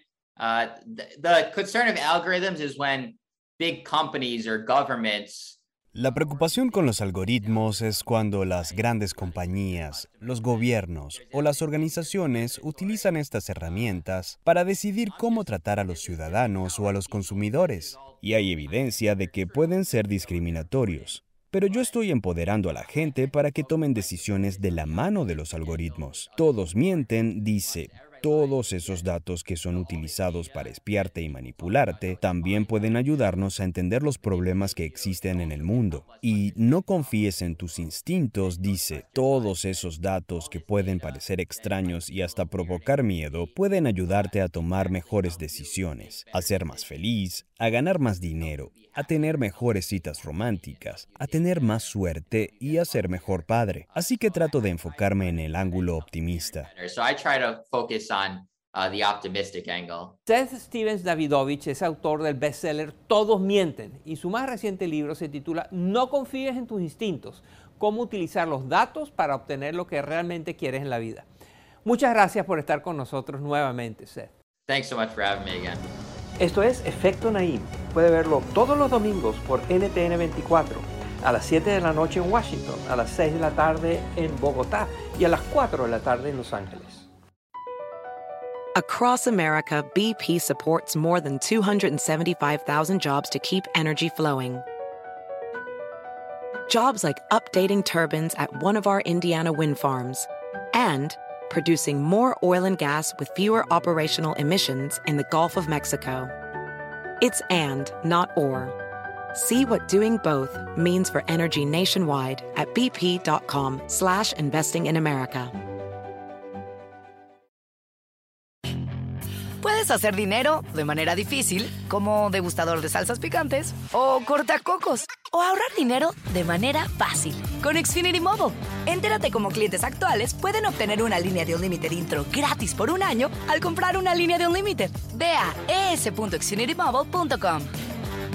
Uh, the, the concern of algorithms is when big companies or governments La preocupación con los algoritmos es cuando las grandes compañías, los gobiernos o las organizaciones utilizan estas herramientas para decidir cómo tratar a los ciudadanos o a los consumidores, y hay evidencia de que pueden ser discriminatorios. Pero yo estoy empoderando a la gente para que tomen decisiones de la mano de los algoritmos. Todos mienten, dice, todos esos datos que son utilizados para espiarte y manipularte también pueden ayudarnos a entender los problemas que existen en el mundo. Y no confíes en tus instintos, dice, todos esos datos que pueden parecer extraños y hasta provocar miedo pueden ayudarte a tomar mejores decisiones, a ser más feliz, a ganar más dinero, a tener mejores citas románticas, a tener más suerte y a ser mejor padre. Así que trato de enfocarme en el ángulo optimista. Focus on uh, the optimistic angle. Seth Stevens Davidovich es autor del bestseller Todos mienten y su más reciente libro se titula No confíes en tus instintos, cómo utilizar los datos para obtener lo que realmente quieres en la vida. Muchas gracias por estar con nosotros nuevamente, Seth. Thanks so much for having me again. Esto es Efecto Naim. Puede verlo todos los domingos por NTN 24, a las 7 de la noche en Washington, a las 6 de la tarde en Bogotá y a las 4 de la tarde en Los Ángeles. Across America, BP supports more than 275,000 jobs to keep energy flowing. Jobs like updating turbines at one of our Indiana wind farms and producing more oil and gas with fewer operational emissions in the Gulf of Mexico. It's and, not or. See what doing both means for energy nationwide at bp.com slash investing in America. Hacer dinero de manera difícil, como degustador de salsas picantes, o cortacocos, o ahorrar dinero de manera fácil con Xfinity Mobile. Entérate cómo clientes actuales pueden obtener una línea de un límite intro gratis por un año al comprar una línea de un límite. Ve a es.xfinitymobile.com.